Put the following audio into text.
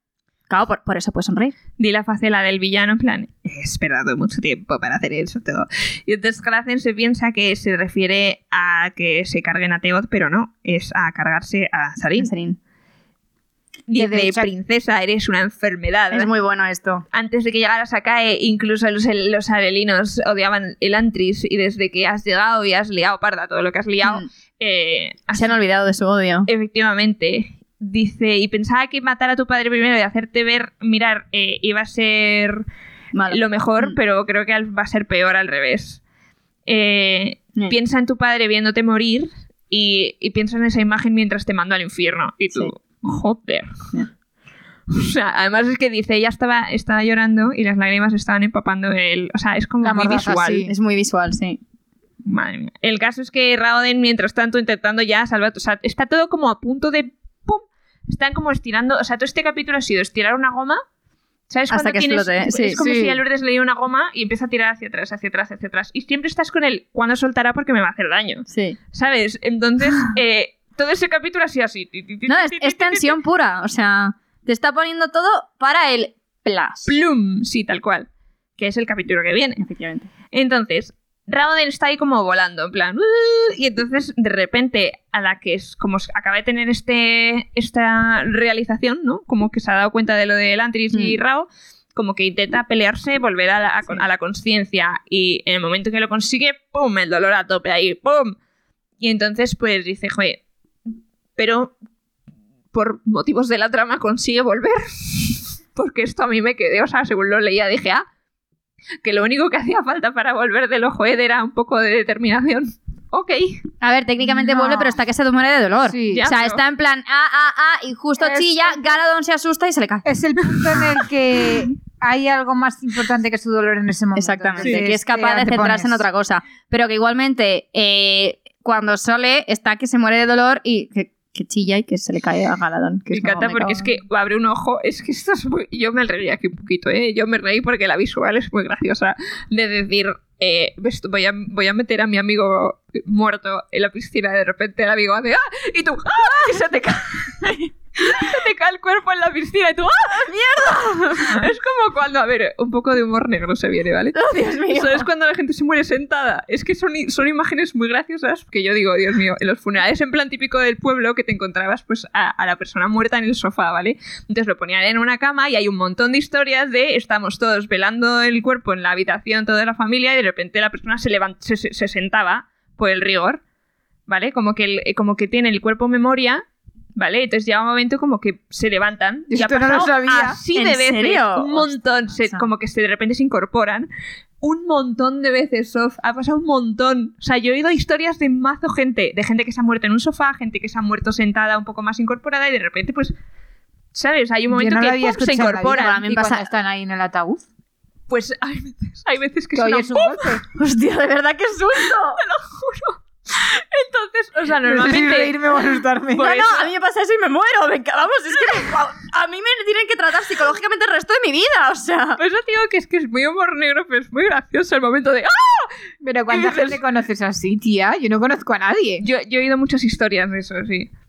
Claro, por, por eso puede sonreír. Dilaf hace la del villano en plan, he esperado mucho tiempo para hacer eso todo. Y entonces Gracen se piensa que se refiere a que se carguen a Teod, pero no, es a cargarse a Sarin. Serín. Dice, de hecho- princesa, eres una enfermedad. Es muy bueno esto. Antes de que llegaras acá, eh, incluso los, los arelinos odiaban el Antris y desde que has llegado y has liado parda todo lo que has liado, Mm. eh, has Se han olvidado de su Eh, odio. Efectivamente. Dice, y pensaba que matar a tu padre primero y hacerte ver, mirar, eh, iba a ser Malo. lo mejor, Mm. pero creo que al- va a ser peor al revés. Eh, Mm. Piensa en tu padre viéndote morir y, y piensa en esa imagen mientras te mando al infierno. Y tú, Sí. joder. Ya. O sea, además es que dice, ella estaba, estaba llorando y las lágrimas estaban empapando el... O sea, es como La muy mordaza, visual. sí. Es muy visual, sí. Madre mía. El caso es que Raoden, mientras tanto, intentando ya salvar. O sea, está todo como a punto de. ¡Pum! Están como estirando. O sea, todo este capítulo ha sido estirar una goma. ¿Sabes? Hasta cuando que tienes- explote, sí. Es como Sí. si a Lourdes le diera una goma y empieza a tirar hacia atrás, hacia atrás, hacia atrás. Y siempre estás con el cuando soltará porque me va a hacer daño. Sí. ¿Sabes? Entonces, eh, todo ese capítulo ha sido así. ti, ti, ti, No, es, ti, ti, es ti, ti, tensión pura. O sea, te está poniendo todo para el plus. Plum. Sí, tal cual. Que es el capítulo que viene. Efectivamente. Entonces, Rauden está ahí como volando, en plan. "Uh", Y entonces, de repente, a la que es como s- acaba de tener este, esta realización, ¿no? Como que se ha dado cuenta de lo de Elantris y Mm. Rao, como que intenta pelearse, volver a la, a con- Sí. a la conciencia. Y en el momento que lo consigue, ¡pum! El dolor a tope ahí, ¡pum! Y entonces, pues dice, joder, pero por motivos de la trama consigue volver. Porque esto a mí me quedé, o sea, según lo leía, dije, ah, que lo único que hacía falta para volver del ojo Ed era un poco de determinación. Ok. A ver, técnicamente No. vuelve, pero está que se muere de dolor. Sí. Ya. O sea, pero- está en plan, ah, ah, ah, y justo Es- chilla, Galadón se asusta y se le cae. Es el punto en el que hay algo más importante que su dolor en ese momento. Exactamente, Entonces, que es capaz te de centrarse en antepones. otra cosa. Pero que igualmente, eh, cuando Sole está que se muere de dolor y que, que chilla y que se le cae a Galadón. Que Me es como, encanta me porque cago es en- que abre un ojo. Es que esto es muy... Yo me reí aquí un poquito, ¿eh? Yo me reí porque la visual es muy graciosa. De decir, eh, ves, voy, a, voy a meter a mi amigo muerto en la piscina. De repente el amigo hace ¡ah! Y tú ¡ah! Y se te cae. se te cae el cuerpo en la piscina. Y tú ¡ah! ¡Mierda! es como cuando... A ver, un poco de humor negro se viene, ¿vale? ¡Oh, Dios mío! Eso es cuando la gente se muere sentada. Es que son, i- son imágenes muy graciosas que yo digo, Dios mío, en los funerales en plan típico del pueblo que te encontrabas pues a, a la persona muerta en el sofá, ¿vale? Entonces lo ponían en una cama y hay un montón de historias de estamos todos velando el cuerpo en la habitación, toda la familia, y de repente la persona se, levant- se, se- se sentaba por el rigor, ¿vale? Como que, el- eh, como que tiene el cuerpo memoria. ¿Vale? Entonces llega un momento como que se levantan. Y ha Esto no lo pasado sabía. así ¿En de veces. serio? Un montón. se- Ostras. como que se, de repente se incorporan un montón de veces, Sof. Ha pasado un montón. O sea, yo he oído historias de mazo gente. De gente que se ha muerto en un sofá, gente que se ha muerto sentada, un poco más incorporada, y de repente, pues. ¿Sabes? Hay un momento Yo no que lo había ¡pum! se escuchado en la vida. incorpora. También Y cuando pasa- están ahí en el ataúd. Pues hay veces, hay veces que Que suena oyes un ¡pum! golpe. ¡Hostia, de verdad qué susto! Entonces, o sea, No sé si normalmente. reírme o asustarme. Por no, eso- no, a mí me pasa eso y me muero. me ca- vamos, es que me- a mí me tienen que tratar psicológicamente el resto de mi vida, o sea. Por eso digo que es que es muy humor negro, pero es muy gracioso el momento de. ¡ah! Pero ¿cuánta dices? gente conoces así, tía? Yo no conozco a nadie. Yo, yo he oído muchas historias de eso, sí.